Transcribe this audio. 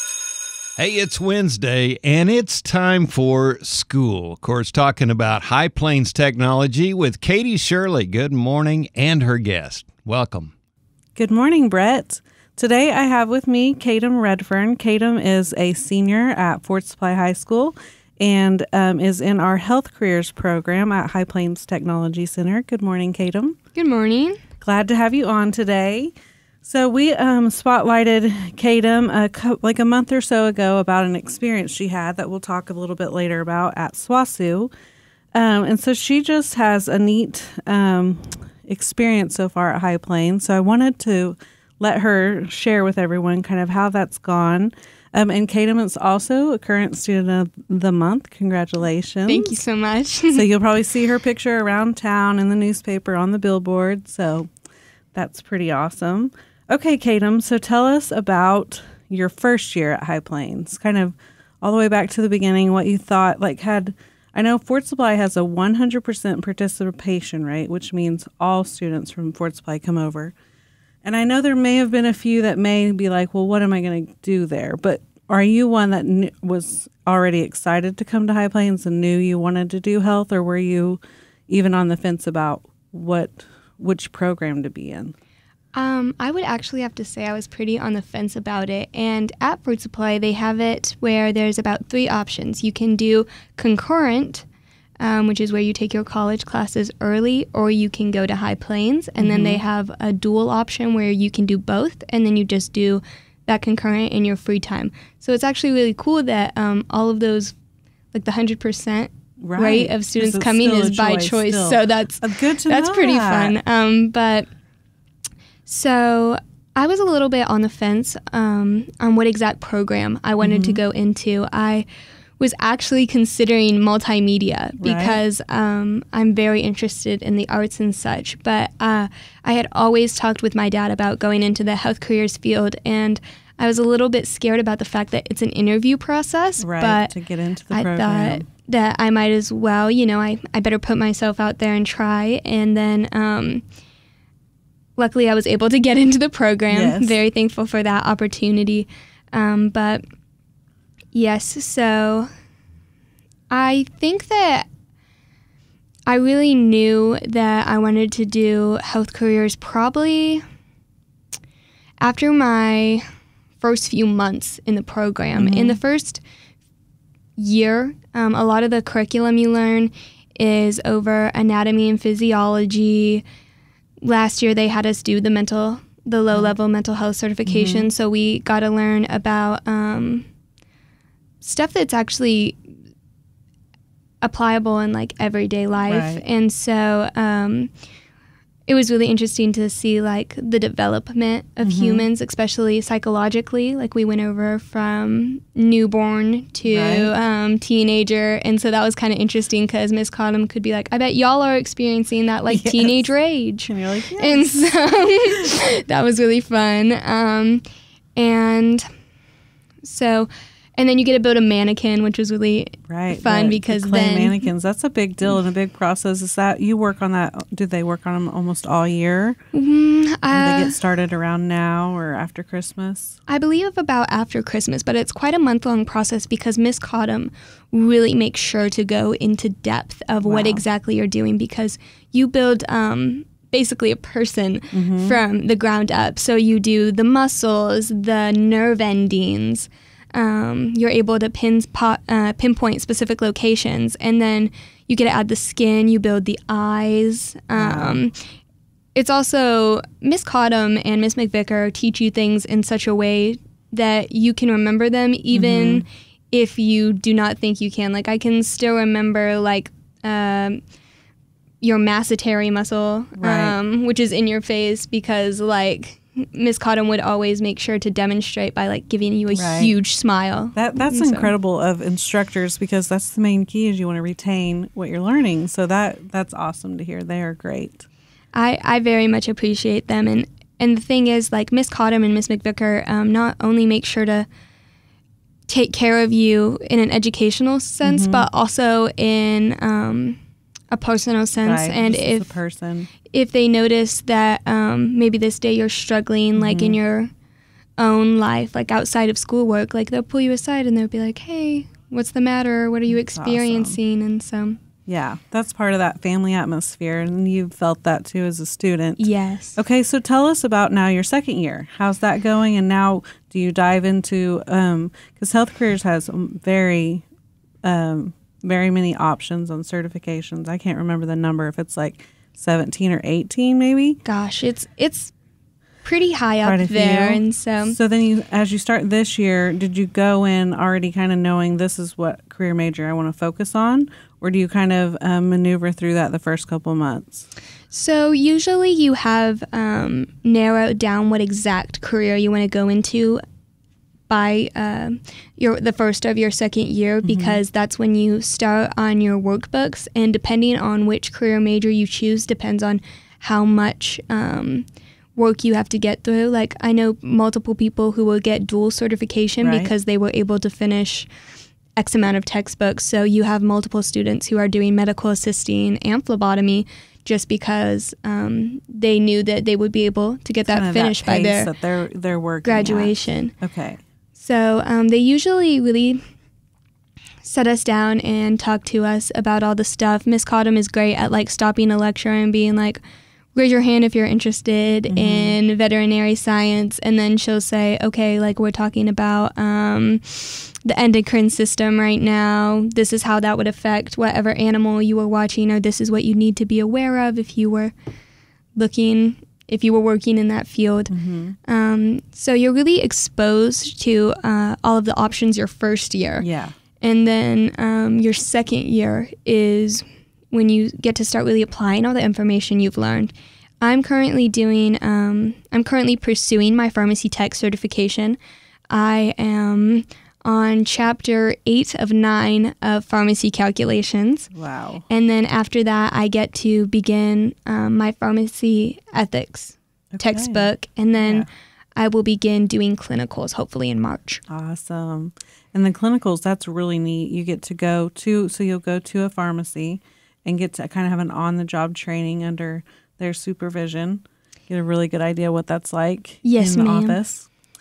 Hey, it's Wednesday and it's time for school. Of course, talking about High Plains Technology with Katie Shirley. Good morning and her guest. Welcome. Good morning, Brett. Today I have with me Katum Redfearn. Katum is a senior at Fort Supply High School and um, is in our Health Careers program at High Plains Technology Center. Good morning, Katum. Good morning. Glad to have you on today. So we um, spotlighted Katum a co- like a month or so ago about an experience she had that we'll talk a little bit later about at SWOSU. Um, and so she just has a neat um, experience so far at High Plains. So I wanted to let her share with everyone kind of how that's gone. Um, and Katum is also a current student of the month. Congratulations. Thank you so much. so you'll probably see her picture around town in the newspaper on the billboard. So that's pretty awesome. Okay, Katum, so tell us about your first year at High Plains, kind of all the way back to the beginning, what you thought, like, had. I know Fort Supply has a 100% participation rate, which means all students from Fort Supply come over. And I know there may have been a few that may be like, well, what am I going to do there? But are you one that kn- was already excited to come to High Plains and knew you wanted to do health, or were you even on the fence about what which program to be in? Um, I would actually have to say I was pretty on the fence about it. And at Fort Supply, they have it where there's about three options. You can do concurrent, um, which is where you take your college classes early, or you can go to High Plains. And mm-hmm. then they have a dual option where you can do both, and then you just do that concurrent in your free time. So it's actually really cool that um, all of those, like the 100%. Right. rate of students coming is by choice, so that's good to that's pretty that. fun. Um, but so I was a little bit on the fence um, on what exact program I wanted mm-hmm. to go into. I was actually considering multimedia because right. um, I'm very interested in the arts and such. But uh, I had always talked with my dad about going into the health careers field, and I was a little bit scared about the fact that it's an interview process. Right, but to get into the I program. thought that I might as well, you know, I, I better put myself out there and try. And then um, luckily I was able to get into the program. Yes. Very thankful for that opportunity. Um, but yes, so I think that I really knew that I wanted to do health careers probably after my first few months in the program. Mm-hmm. In the first year, um, a lot of the curriculum you learn is over anatomy and physiology last year they had us do the mental the low level mental health certification mm-hmm. so we got to learn about um, stuff that's actually applicable in like everyday life right. and so um, it was really interesting to see like the development of mm-hmm. humans, especially psychologically. Like we went over from newborn to right. um, teenager, and so that was kind of interesting because Miss Cottom could be like, "I bet y'all are experiencing that like yes. teenage rage," and you're like, yes. and so that was really fun. Um, and so and then you get to build a mannequin, which was really right, fun because the then mannequins. That's a big deal and a big process. Is that you work on that? Do they work on them almost all year? Mm, uh, they get started around now or after Christmas? I believe about after Christmas, but it's quite a month long process because Miss Cottom really makes sure to go into depth of wow. what exactly you're doing because you build. Um, basically a person mm-hmm. from the ground up. So you do the muscles, the nerve endings, um, you're able to pin, uh, pinpoint specific locations, and then you get to add the skin. You build the eyes. Um, wow. It's also Miss Cottom and Miss McVicker teach you things in such a way that you can remember them, even mm-hmm. if you do not think you can. Like I can still remember like. Um, your masseter muscle, right. um, which is in your face because like Miss Cottom would always make sure to demonstrate by like giving you a right. huge smile. That that's so. incredible of instructors because that's the main key is you want to retain what you're learning. So that that's awesome to hear. They are great. I I very much appreciate them and and the thing is like Miss Cottom and Miss McVicker um, not only make sure to take care of you in an educational sense, mm-hmm. but also in um, a personal sense, right? and just if a person, if they notice that um, maybe this day you're struggling, like Mm-hmm. in your own life, like outside of schoolwork, like they'll pull you aside and they'll be like, "Hey, what's the matter? What are you That's awesome. experiencing?" And so, yeah, that's part of that family atmosphere, and you felt that too as a student. yes. Okay, so tell us about now your second year. How's that going? And now, do you dive into because Health Careers has um, very, um, very many options on certifications. I can't remember the number if it's like seventeen or eighteen, maybe. Gosh, it's it's pretty high up there, and so So then, you as you start this year, did you go in already kind of knowing this is what career major I want to focus on, or do you kind of um, maneuver through that the first couple months? So usually you have um, narrowed down what exact career you want to go into by uh, your the first of your second year because that's when you start on your workbooks and depending on which career major you choose depends on how much um, work you have to get through. Like I know multiple people who will get dual certification Right. because they were able to finish X amount of textbooks. So you have multiple students who are doing medical assisting and phlebotomy just because um, they knew that they would be able to get that finished by pace their that they're they're working at. graduation. Okay. So um, they usually really set us down and talk to us about all the stuff. Miss Cottom is great at like stopping a lecture and being like, raise your hand if you're interested Mm-hmm. in veterinary science. And then she'll say, okay, like we're talking about um, the endocrine system right now. This is how that would affect whatever animal you were watching, or this is what you need to be aware of if you were looking if you were working in that field. Mm-hmm. Um, so you're really exposed to uh, all of the options your first year. Yeah. And then um, your second year is when you get to start really applying all the information you've learned. I'm currently doing, um, I'm currently pursuing my pharmacy tech certification. I am on chapter eight of nine of pharmacy calculations. Wow. And then after that, I get to begin um, my pharmacy ethics Okay. textbook. And then Yeah. I will begin doing clinicals hopefully in March. Awesome. And the clinicals, that's really neat. You get to go to, so you'll go to a pharmacy and get to kind of have an on the job training under their supervision. Get a really good idea what that's like Yes, in the ma'am. office.